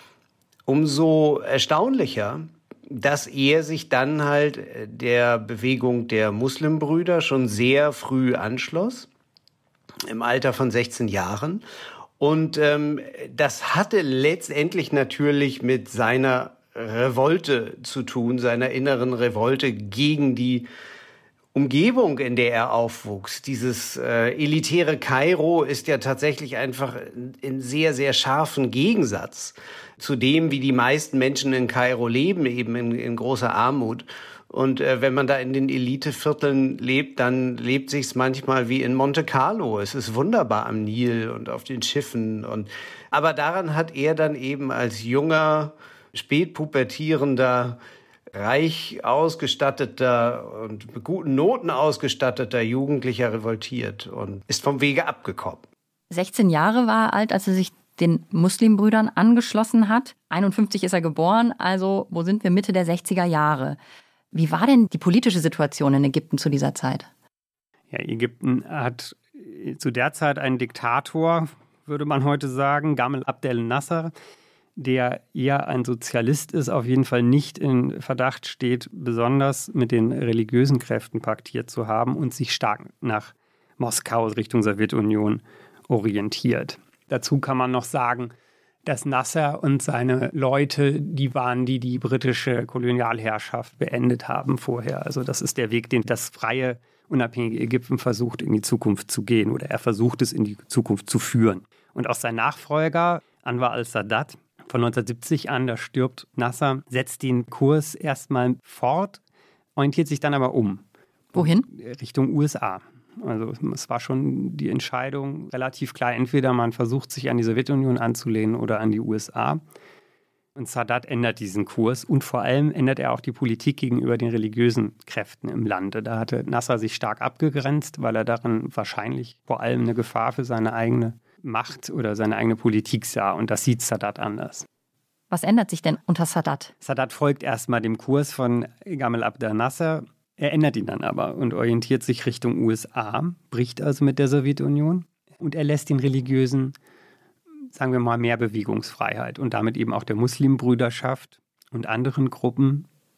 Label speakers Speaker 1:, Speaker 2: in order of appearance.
Speaker 1: Umso erstaunlicher, dass er sich dann halt der Bewegung der Muslimbrüder schon sehr früh anschloss, im Alter von 16 Jahren. Und ähm, das hatte letztendlich natürlich mit seiner Revolte zu tun, seiner inneren Revolte gegen die Umgebung, in der er aufwuchs. Dieses äh, elitäre Kairo ist ja tatsächlich einfach in sehr, sehr scharfen Gegensatz zu dem, wie die meisten Menschen in Kairo leben, eben in, in großer Armut. Und äh, wenn man da in den Elitevierteln lebt, dann lebt sich's manchmal wie in Monte Carlo. Es ist wunderbar am Nil und auf den Schiffen. Und aber daran hat er dann eben als junger, spätpubertierender reich ausgestatteter und mit guten Noten ausgestatteter Jugendlicher revoltiert und ist vom Wege abgekommen.
Speaker 2: 16 Jahre war er alt, als er sich den Muslimbrüdern angeschlossen hat. 51 ist er geboren, also wo sind wir Mitte der 60er Jahre? Wie war denn die politische Situation in Ägypten zu dieser Zeit?
Speaker 3: Ja, Ägypten hat zu der Zeit einen Diktator, würde man heute sagen, Gamal Abdel Nasser, der eher ein Sozialist ist, auf jeden Fall nicht in Verdacht steht, besonders mit den religiösen Kräften paktiert zu haben und sich stark nach Moskau Richtung Sowjetunion orientiert. Dazu kann man noch sagen, dass Nasser und seine Leute die waren, die die britische Kolonialherrschaft beendet haben vorher. Also das ist der Weg, den das freie, unabhängige Ägypten versucht, in die Zukunft zu gehen oder er versucht es in die Zukunft zu führen. Und auch sein Nachfolger, Anwar al-Sadat, von 1970 an, da stirbt Nasser, setzt den Kurs erstmal fort, orientiert sich dann aber um.
Speaker 2: Wohin?
Speaker 3: Richtung USA. Also es war schon die Entscheidung relativ klar, entweder man versucht sich an die Sowjetunion anzulehnen oder an die USA. Und Sadat ändert diesen Kurs und vor allem ändert er auch die Politik gegenüber den religiösen Kräften im Lande. Da hatte Nasser sich stark abgegrenzt, weil er darin wahrscheinlich vor allem eine Gefahr für seine eigene Macht oder seine eigene Politik sah. Und das sieht Sadat anders.
Speaker 2: Was ändert sich denn unter Sadat?
Speaker 3: Sadat folgt erstmal dem Kurs von Gamal Abdel Nasser. Er ändert ihn dann aber und orientiert sich Richtung USA, bricht also mit der Sowjetunion und er lässt den religiösen, sagen wir mal, mehr Bewegungsfreiheit und damit eben auch der Muslimbrüderschaft und anderen Gruppen.